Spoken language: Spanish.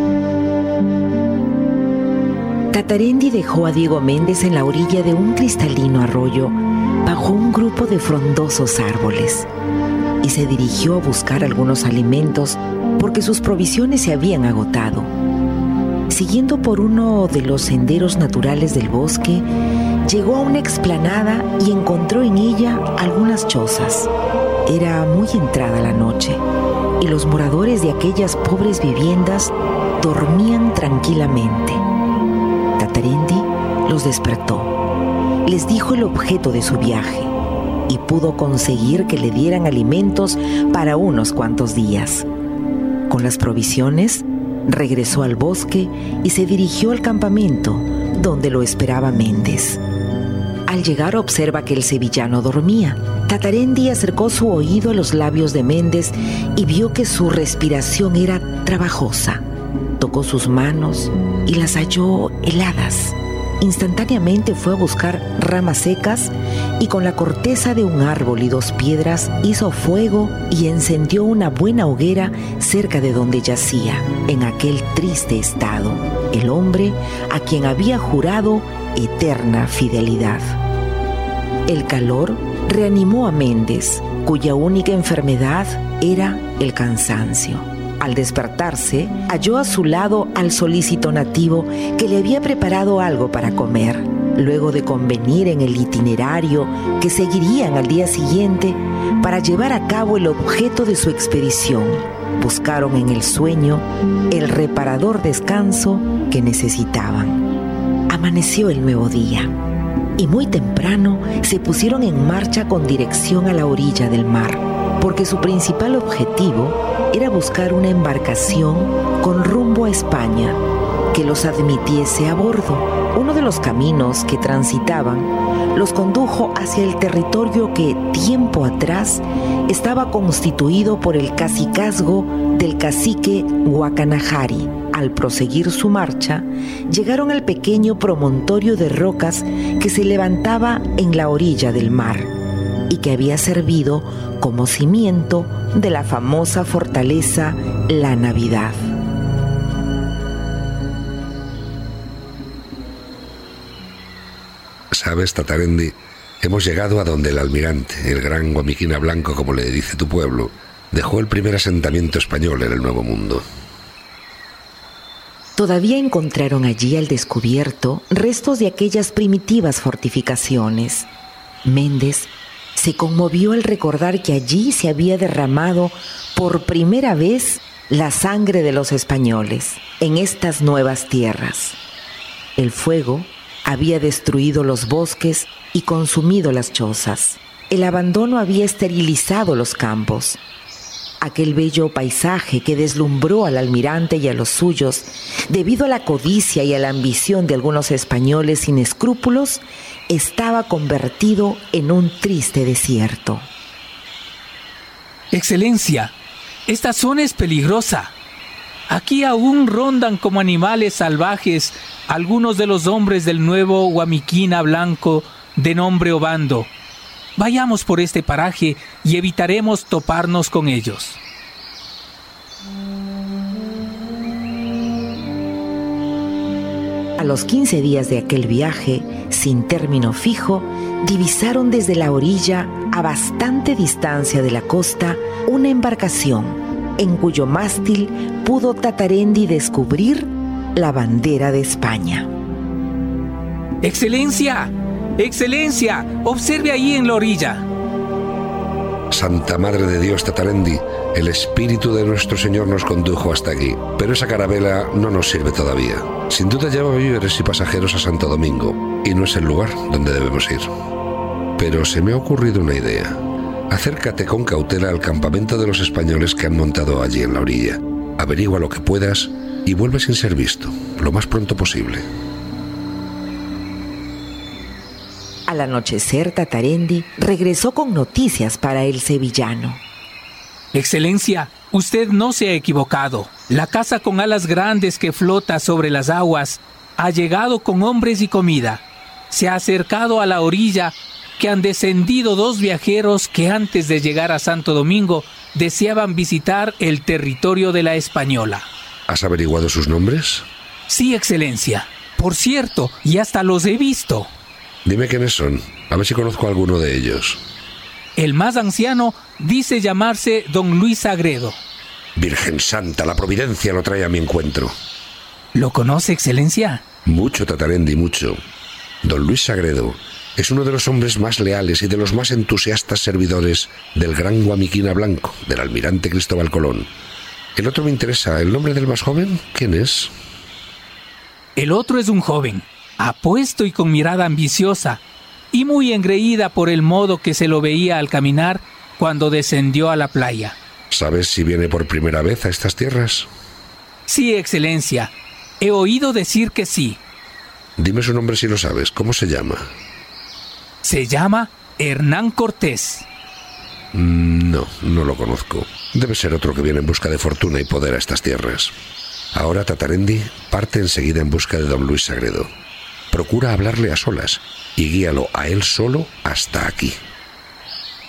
Tatarendi dejó a Diego Méndez en la orilla de un cristalino arroyo bajo un grupo de frondosos árboles y se dirigió a buscar algunos alimentos porque sus provisiones se habían agotado. Siguiendo por uno de los senderos naturales del bosque, llegó a una explanada y encontró en ella algunas chozas. Era muy entrada la noche y los moradores de aquellas pobres viviendas dormían tranquilamente. Tatarendi los despertó. Les dijo el objeto de su viaje y pudo conseguir que le dieran alimentos para unos cuantos días. Con las provisiones, regresó al bosque y se dirigió al campamento donde lo esperaba Méndez. Al llegar observa que el sevillano dormía. Tatarendi acercó su oído a los labios de Méndez y vio que su respiración era trabajosa. Tocó sus manos y las halló heladas. Instantáneamente fue a buscar ramas secas y con la corteza de un árbol y dos piedras hizo fuego y encendió una buena hoguera cerca de donde yacía, en aquel triste estado, el hombre a quien había jurado eterna fidelidad. El calor reanimó a Méndez, cuya única enfermedad era el cansancio. Al despertarse, halló a su lado al solícito nativo que le había preparado algo para comer. Luego de convenir en el itinerario que seguirían al día siguiente para llevar a cabo el objeto de su expedición, buscaron en el sueño el reparador descanso que necesitaban. Amaneció el nuevo día y muy temprano se pusieron en marcha con dirección a la orilla del mar, porque su principal objetivo era buscar una embarcación con rumbo a España que los admitiese a bordo. Uno de los caminos que transitaban los condujo hacia el territorio que tiempo atrás estaba constituido por el cacicazgo del cacique Huacanajari. Al proseguir su marcha, llegaron al pequeño promontorio de rocas que se levantaba en la orilla del mar y que había servido como cimiento de la famosa fortaleza La Navidad. Sabes, Tatarendi, hemos llegado a donde el almirante, el gran Guamiquina Blanco, como le dice tu pueblo, dejó el primer asentamiento español en el Nuevo Mundo. Todavía encontraron allí al descubierto restos de aquellas primitivas fortificaciones. Méndez se conmovió al recordar que allí se había derramado por primera vez la sangre de los españoles en estas nuevas tierras. El fuego había destruido los bosques y consumido las chozas. El abandono había esterilizado los campos. Aquel bello paisaje que deslumbró al almirante y a los suyos, debido a la codicia y a la ambición de algunos españoles sin escrúpulos, estaba convertido en un triste desierto. Excelencia, esta zona es peligrosa. Aquí aún rondan como animales salvajes algunos de los hombres del nuevo Guamiquina Blanco de nombre Obando. Vayamos por este paraje y evitaremos toparnos con ellos. A los 15 días de aquel viaje, sin término fijo, divisaron desde la orilla, a bastante distancia de la costa, una embarcación en cuyo mástil pudo Tatarendi descubrir la bandera de España. ¡Excelencia! ¡Excelencia! Observe ahí en la orilla. Santa Madre de Dios Tatarendi, el Espíritu de nuestro Señor nos condujo hasta aquí, pero esa carabela no nos sirve todavía. Sin duda lleva víveres y pasajeros a Santo Domingo, y no es el lugar donde debemos ir. Pero se me ha ocurrido una idea. Acércate con cautela al campamento de los españoles que han montado allí en la orilla. Averigua lo que puedas y vuelve sin ser visto, lo más pronto posible. Al anochecer, Tatarendi regresó con noticias para el sevillano. Excelencia, usted no se ha equivocado. La casa con alas grandes que flota sobre las aguas ha llegado con hombres y comida. se ha acercado a la orilla que han descendido dos viajeros que antes de llegar a Santo Domingo deseaban visitar el territorio de la Española. ¿Has averiguado sus nombres? Sí, Excelencia. Por cierto, y hasta los he visto. Dime quiénes son, a ver si conozco a alguno de ellos. El más anciano dice llamarse don Luis Sagredo. Virgen Santa, la providencia lo trae a mi encuentro. ¿Lo conoce, Excelencia? Mucho, Tatarendi, mucho. Don Luis Sagredo es uno de los hombres más leales y de los más entusiastas servidores del gran Guamiquina Blanco, del almirante Cristóbal Colón. El otro me interesa. ¿El nombre del más joven? ¿Quién es? El otro es un joven, apuesto y con mirada ambiciosa, y muy engreída por el modo que se lo veía al caminar cuando descendió a la playa. ¿Sabes si viene por primera vez a estas tierras? Sí, Excelencia. He oído decir que sí. Dime su nombre si lo sabes. ¿Cómo se llama? Se llama Hernán Cortés. Mm, No, no lo conozco. Debe ser otro que viene en busca de fortuna y poder a estas tierras. Ahora Tatarendi parte enseguida en busca de don Luis Sagredo. Procura hablarle a solas y guíalo a él solo hasta aquí.